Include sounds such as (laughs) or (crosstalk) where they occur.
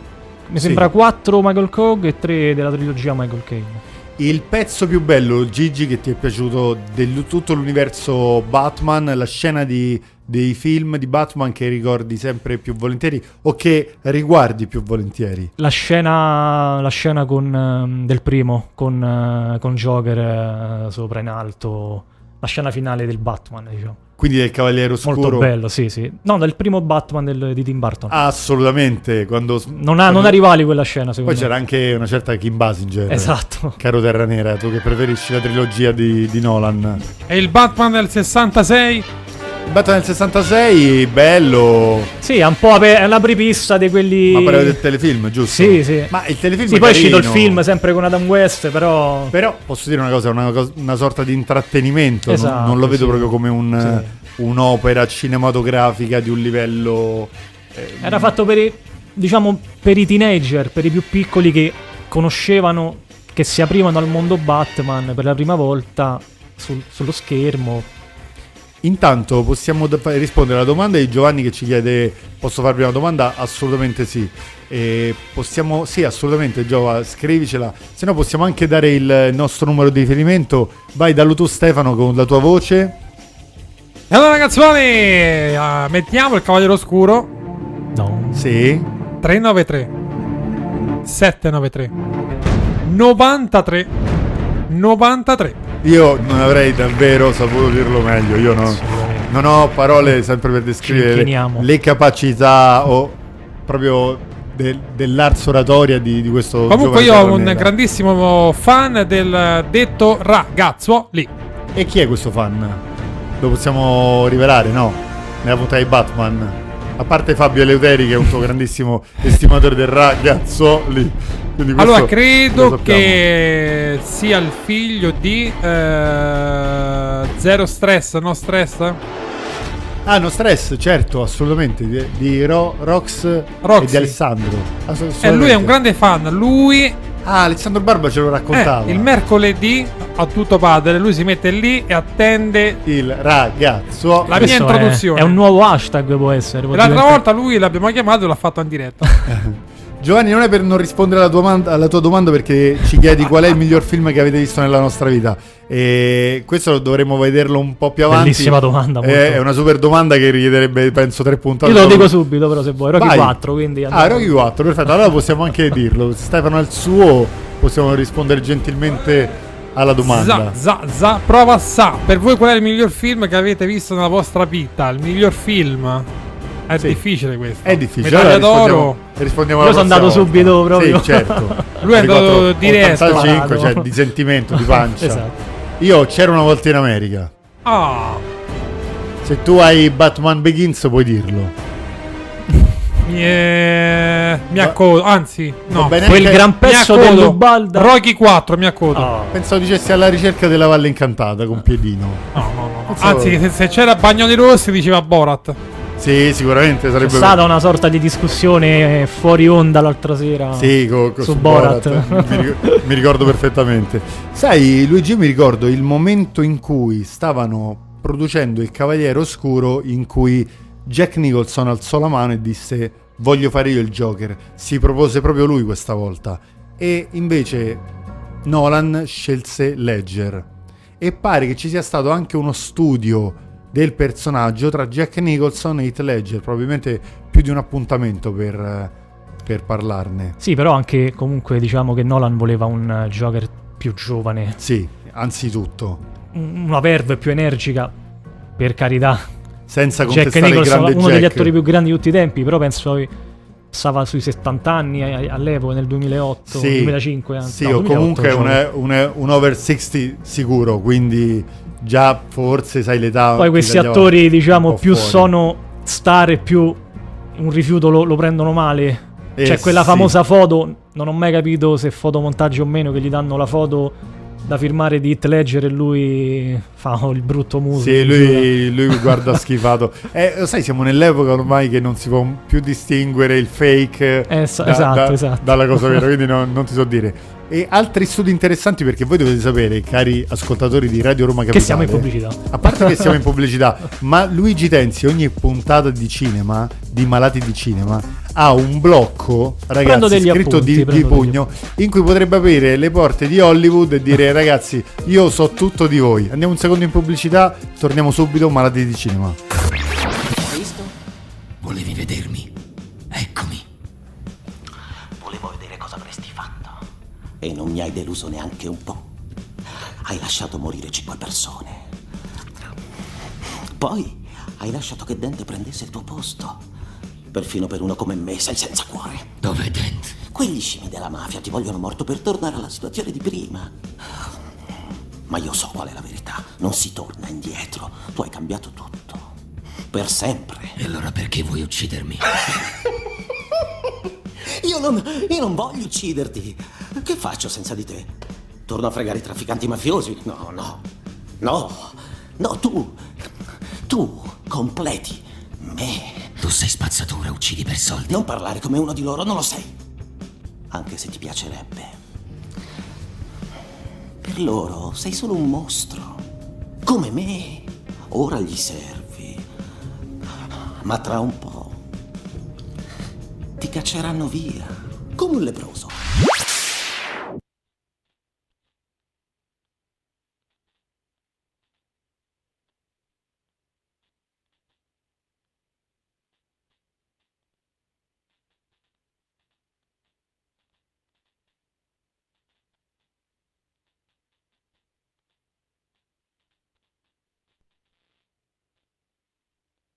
Mi Sì. sembra 4 Michael Crowe e 3 della trilogia Michael Kane. il pezzo più bello Gigi che ti è piaciuto di tutto l'universo Batman, la scena di- dei film di Batman che ricordi sempre più volentieri o che riguardi più volentieri? La scena, la scena con, ehm, del primo, con, eh, con Joker eh, sopra in alto, la scena finale del Batman, diciamo. Quindi del Cavaliere Oscuro. Molto bello, sì, sì. No, del primo Batman del- di Tim Burton. Ah. Assolutamente. Quando, non, ha, non ha rivali quella scena, secondo Poi me. c'era anche una certa Kim Basinger. Esatto. Caro Terra Nera, tu che preferisci la trilogia di, di Nolan. E il Batman del 66 Batman del 66, bello. Sì, è un po' ape- è una prepista di quelli... Ma parliamo del telefilm, giusto? Sì, sì. Ma il telefilm Sì, è poi è uscito il carino. film sempre con Adam West, però... Però posso dire una cosa, è una, cos- una sorta di intrattenimento, non- non, Esatto, lo vedo sì. proprio come un- un'opera cinematografica di un livello... eh, Era fatto per i, diciamo, per i teenager, per i più piccoli che conoscevano, che si aprivano al mondo Batman per la prima volta sul- sullo schermo. Intanto possiamo da- fa- rispondere alla domanda di Giovanni che ci chiede posso farvi una domanda? Assolutamente sì. E possiamo, sì, assolutamente Giova, scrivicela. Se no possiamo anche dare il nostro numero di riferimento. Vai dallo tu Stefano con la tua voce. E allora ragazzuoli, eh, mettiamo il Cavaliere Oscuro No. Sì. 393 793 93 93 Io non avrei davvero saputo dirlo meglio, io no- Assolutamente. non ho parole sempre per Ci descrivere le, inchiniamo. capacità o proprio del- dell'arts oratoria di, di questo giovane Comunque io ho un Carronella. grandissimo fan del detto ragazzo lì. E chi è questo fan? Lo possiamo rivelare, no? Nella puntata di Batman. A parte Fabio Eleuteri che è un suo (laughs) grandissimo estimatore del ragazzo lì. Quindi questo Allora lo credo sappiamo. che sia il figlio di eh, Zero Stress, no stress? Eh, Ah, no stress, certo, assolutamente. Di, di Ro- Rox e Roxy. di Alessandro. Ass- E lui è un assolutamente. grande fan, lui Ah, Alessandro Barba ce lo eh, raccontava. il mercoledì a tutto padre, lui si mette lì e attende Il ragazzo. La mia Questo è- introduzione. È, un nuovo hashtag, può essere. può E l'altra diventare- volta lui l'abbiamo chiamato e l'ha fatto in diretta. Giovanni, non è per non rispondere alla tua, man- alla tua domanda perché ci chiedi qual è il miglior film che avete visto nella nostra vita. E questo dovremmo vederlo un po' più avanti. Bellissima domanda, Eh, molto. È una super domanda che richiederebbe, penso, tre puntate. Io te lo solo- dico subito, però, se vuoi. Rocky Vai. 4, quindi. Ah, Rocky 4, perfetto. Allora possiamo anche dirlo. Se Stefano ha il suo, possiamo rispondere gentilmente alla domanda. Za, za, za, prova sa. Per voi qual è il miglior film che avete visto nella vostra vita? Il miglior film? È Sì. difficile questo. È difficile. Medaglia Allora d'oro. rispondiamo, rispondiamo Io alla sono prossima andato volta. subito proprio. Sì, (laughs) certo. Lui è andato 84, diretto. 85, Malato. cioè di sentimento, di pancia. (laughs) Esatto. Io c'ero una volta in America. Ah, Se tu hai Batman Begins puoi dirlo. mi, è- mi accodo. Anzi, no. Ah. bene? Quel Anche- gran Mi pezzo accodo. dell'Ubalda. Rocky 4, mi accodo. Ah. Pensavo dicessi alla ricerca della Valle Incantata con Ah. Piedino. No, no, no. Pensavo- Anzi, se, se c'era Bagnoli Rossi diceva Borat. Sì, sicuramente C'è sarebbe stata una sorta di discussione fuori onda l'altra sera. Sì, co- co- Su Borat. mi, ric- mi ricordo perfettamente. Sai, Luigi, io mi ricordo il momento in cui stavano producendo Il Cavaliere Oscuro in cui Jack Nicholson alzò la mano e disse voglio fare io il Joker. Si propose proprio lui questa volta. E invece Nolan scelse Ledger. E pare che ci sia stato anche uno studio del personaggio tra Jack Nicholson e Heath Ledger, probabilmente più di un appuntamento per, eh, per parlarne. (laughs) Sì, però anche comunque diciamo che Nolan voleva un eh, Joker più giovane, Sì, anzitutto, un- una verve più energica, per carità. senza Jack contestare il Nicholson, grande uno Jack. degli attori più grandi di tutti i tempi, però penso che stava sui 70 anni eh, all'epoca, nel 2008, Sì, 2005 anzi. Sì, no, o 2008, comunque diciamo. un, un- un over 60 sicuro, quindi già forse sai l'età. Poi ti questi tagliava attori, Ah, un diciamo, po' più fuori. sono star e più un rifiuto lo, lo prendono male. Eh, C'è quella sì. famosa foto, non ho mai capito se fotomontaggio o meno, che gli danno la foto da firmare di Heath Ledger e lui fa (laughs) il brutto muso. Sì, lui, lui (laughs) guarda schifato. Eh, lo sai, siamo nell'epoca ormai che non si può più distinguere il fake Eh, es- esatto, esatto. dalla cosa vera, quindi no- non ti so dire. E altri studi interessanti perché voi dovete sapere, cari ascoltatori di Radio Roma Capitale, Che siamo in pubblicità. A parte che siamo in pubblicità, ma Luigi Tenzi ogni puntata di cinema, di malati di cinema, ha un blocco, Prendo ragazzi, degli scritto appunti, di, di prendo degli pugno, in cui potrebbe aprire le porte di Hollywood e (laughs) dire ragazzi, io so tutto di voi. Andiamo un secondo in pubblicità, torniamo subito, malati di cinema. Volevi vedermi? Eccomi. Volevo vedere cosa avresti fatto. E non mi hai deluso neanche un po'. Hai lasciato morire cinque persone. Poi hai lasciato che Dente prendesse il tuo posto. Perfino per uno come me, sei senza cuore. Dov'è Dent? Quegli scemi della mafia ti vogliono morto per tornare alla situazione di prima. Ma io so qual è la verità. Non si torna indietro. Tu hai cambiato tutto. Per sempre. E allora perché vuoi uccidermi? Io non, io non voglio ucciderti. Che faccio senza di te? Torno a fregare i trafficanti mafiosi? No, no. No. No, tu. Tu completi me. Tu sei spazzatura, uccidi per soldi. Non parlare come uno di loro, non lo sei. Anche se ti piacerebbe. Per loro sei solo un mostro. Come me. Ora gli servi, ma tra un po' ti cacceranno via come un leproso.